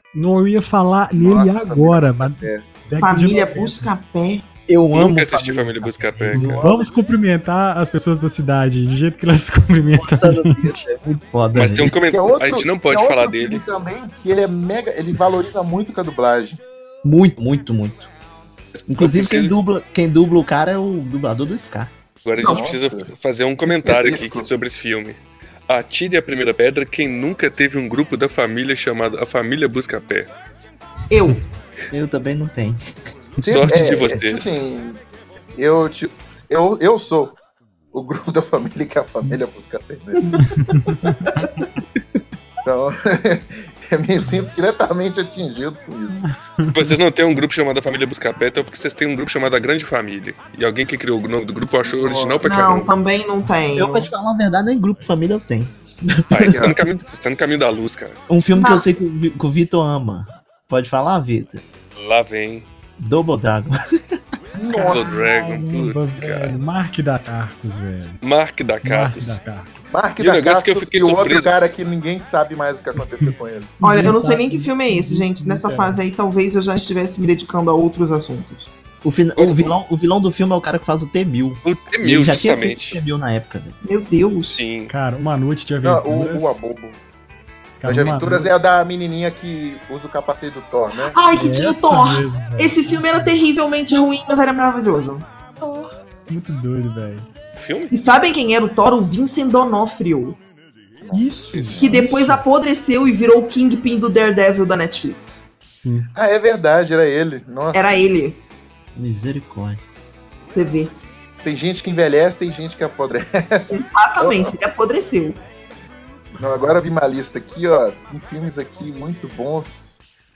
Não, eu ia falar nele Nossa, agora, mas. Buscapé. década de Família 90. busca pé. Eu amo. Nunca assisti Família Buscapé, é cara. Vamos cumprimentar as pessoas da cidade, do jeito que elas cumprimentam. Nossa, meu Deus, é muito foda. Mas velho. tem um Que é comentário. outro- A gente não que pode é outro falar filme dele. também, que ele é mega. Ele valoriza muito com a dublagem. Muito, muito, muito. Inclusive, Eu preciso- quem dubla, quem dubla o cara é o dublador do Scar. Agora a gente Nossa. precisa fazer um comentário aqui Específico. sobre esse filme. Atire a primeira pedra quem nunca teve um grupo da família chamado A Família Buscapé. Eu. Eu também não tenho. Sorte de tipo vocês. assim, eu, tipo, eu, eu sou o grupo da família que é a família busca atender. né? então, Eu me sinto diretamente atingido com isso. Vocês não têm um grupo chamado A Família Buscapé, então é porque vocês têm um grupo chamado A Grande Família. E alguém que criou o nome do grupo achou original pra Não, caramba. também não tem. Eu, pra te falar a verdade, nem grupo família eu tenho. Aí você tá, no caminho, você tá no caminho da luz, cara. Um filme que Ah. eu sei que o, Vi- que o Vitor ama. Pode falar, Vitor? Lá vem Double Dragon. Double Dragon, putz, Caramba, cara. velho, Mark da Carcos, velho. Mark da Mark Carlos. da Carcos. Mark E o da negócio que eu Castos fiquei e o outro surpreso- cara que ninguém sabe mais o que aconteceu com ele. Olha, eu não sei nem que filme é esse, gente. Nessa fase aí, talvez eu já estivesse me dedicando a outros assuntos. O, fina- o vilão, o vilão do filme é o cara que faz o T-1000. O E T-1000, Ele já tinha feito justamente. o T-1000 na época, velho. Meu Deus. Sim. Cara, uma noite de Não, aventuras. Ah, o, o Abobo. cara, As uma aventuras noite- é a da menininha que usa o capacete do Thor, né? Ai, que dia Essa Thor! mesmo, velho. Esse filme era terrivelmente ruim, mas era maravilhoso. Muito doido, velho. Filme? E sabem quem era o Thor? O Vincent D'Onofrio, Isso. que depois apodreceu e virou o Kingpin do Daredevil da Netflix. Sim. Ah, é verdade, era ele. Nossa, Era ele, Misericórdia. você vê. tem gente que envelhece, tem gente que apodrece. Exatamente, ele apodreceu. Não, agora eu vi uma lista aqui, ó. Tem filmes aqui muito bons.